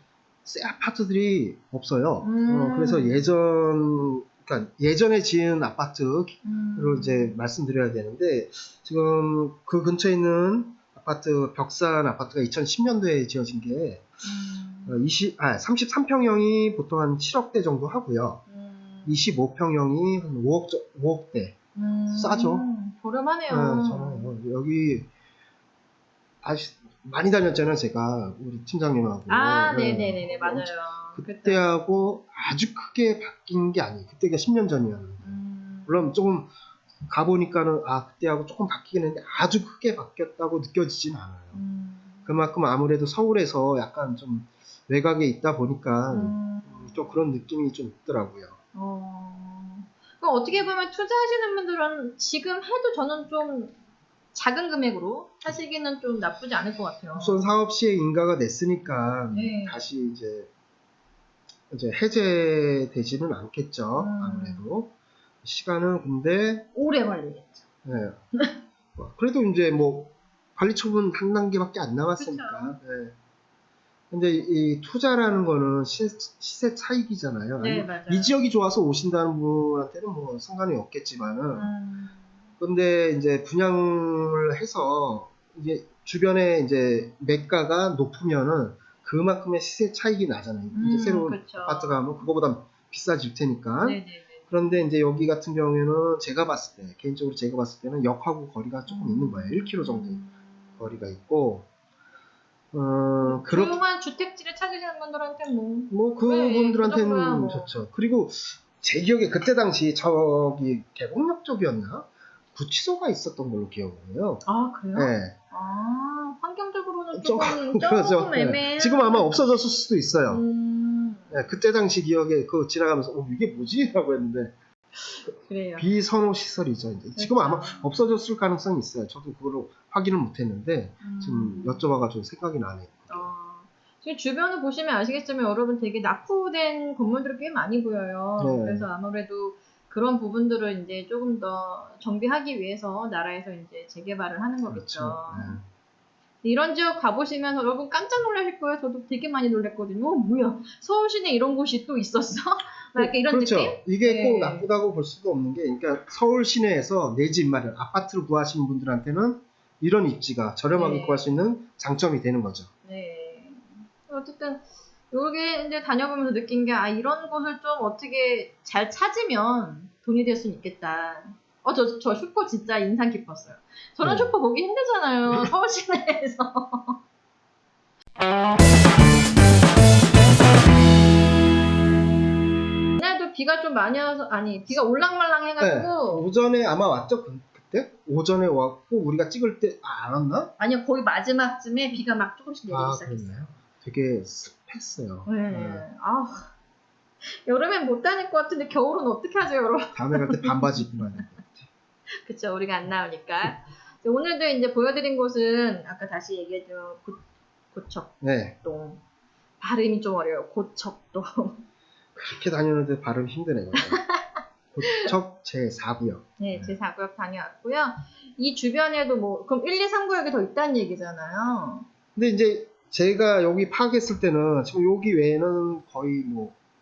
새 아파트들이 없어요. 음. 어, 그래서 예전, 그러니까 예전에 지은 아파트로 음. 이제 말씀드려야 되는데 지금 그 근처에 있는 아파트 벽산 아파트가 2010년도에 지어진 게 음. 20, 아, 33평형이 보통 한 7억대 정도 하고요. 음. 25평형이 한 5억, 5억대. 음. 싸죠? 저렴하네요. 저는 여기 아시 많이 다녔잖아요, 제가 우리 팀장님하고. 아, 네. 네네네네, 맞아요. 그때하고 아주 크게 바뀐 게 아니에요. 그때가 10년 전이었는데. 음. 물론 조금 가보니까는 아 그때하고 조금 바뀌긴 했는데 아주 크게 바뀌었다고 느껴지진 않아요. 음. 그만큼 아무래도 서울에서 약간 좀 외곽에 있다 보니까 음. 좀 그런 느낌이 좀 있더라고요. 어. 그럼 어떻게 보면 투자하시는 분들은 지금 해도 저는 좀 작은 금액으로 하시기는 좀 나쁘지 않을 것 같아요. 우선 사업 시에 인가가 냈으니까 네. 다시 이제 이제 해제되지는 않겠죠. 음. 아무래도 시간은 근데 오래 걸리겠죠. 예. 뭐, 그래도 이제 뭐 관리 처분 한 단계밖에 안 남았으니까. 예. 근데 이 투자라는 거는 시, 세 차익이잖아요. 네, 맞아요. 이 지역이 좋아서 오신다는 분한테는 뭐 상관이 없겠지만은 음. 근데 이제 분양을 해서 이제 주변에 이제 매가가 높으면은 그만큼의 시세 차익이 나잖아요. 이제 음, 새로운 그쵸. 아파트가 하면 그거보다 비싸질 테니까. 네네네. 그런데 이제 여기 같은 경우에는 제가 봤을 때 개인적으로 제가 봤을 때는 역하고 거리가 조금 있는 거예요. 1km 정도 음. 거리가 있고 어 그렇 조용한 주택지를 찾으시는 분들한테 뭐뭐 네, 그분들한테는 그 정도야 뭐. 좋죠. 그리고 제 기억에 그때 당시 저기 대곡역 쪽이었나 구치소가 있었던 걸로 기억을 해요. 아, 그래요? 네. 아, 환경적으로는 조금 조금. 조금 네. 애매해. 지금 아마 없어졌을 수도 있어요. 음, 네, 그때 당시 기억에 그거 지나가면서 어, 이게 뭐지? 라고 했는데 그래요. 비선호 시설이죠. 이제. 지금 그렇죠. 아마 없어졌을 가능성이 있어요. 저도 그거를 확인을 못했는데 지금 음. 여쭤봐가지고 생각이 나네요. 어, 지금 주변을 보시면 아시겠지만 여러분 되게 낙후된 건물들이 꽤 많이 보여요. 네. 그래서 아무래도 그런 부분들을 이제 조금 더 정비하기 위해서 나라에서 이제 재개발을 하는 거겠죠. 그렇죠. 네. 이런 지역 가보시면 여러분 깜짝 놀라실 거예요. 저도 되게 많이 놀랐거든요. 어, 뭐야? 서울 시내 이런 곳이 또 있었어? 막 이렇게 이런 그렇죠. 느낌? 이게 네. 꼭 나쁘다고 볼 수도 없는 게, 그러니까 서울 시내에서 내 집 마련, 아파트를 구하시는 분들한테는 이런 입지가 저렴하게 네. 구할 수 있는 장점이 되는 거죠. 네. 어쨌든 여기 이제 다녀보면서 느낀 게 아 이런 곳을 좀 어떻게 잘 찾으면 돈이 될 수 있겠다. 어 저 저 슈퍼 진짜 인상 깊었어요. 저런 네. 슈퍼 보기 힘들잖아요. 서울 시내에서. 비가 좀 많이 와서 아니 비가 올랑말랑 네. 해가지고 오전에 아마 왔죠? 그, 때 오전에 왔고, 우리가 찍을 때, 아, 안 왔나? 아니요 거의 마지막쯤에 비가 막 조금씩 내리기 아, 시작했어요. 그랬나요? 되게 습했어요. 네. 네. 아 여름엔 못 다닐 것 같은데 겨울은 어떻게 하죠, 여러분? 다음에 갈 때 반바지 입고 가야 될것 같아. 그쵸, 우리가 안 나오니까. 이제 오늘도 이제 보여드린 곳은 아까 다시 얘기해준 고, 고척동. 네. 발음이 좀 어려요. 고척동. 그렇게 다녔는데 발음 힘드네요. 고척 제4구역. 네, 제 4구역 다녀왔고요. 이 주변에도 뭐, 그럼 1, 2, 3구역이 더 있다는 얘기잖아요. 근데 이제 제가 여기 파악했을 때는 지금 여기 외에는 거의 뭐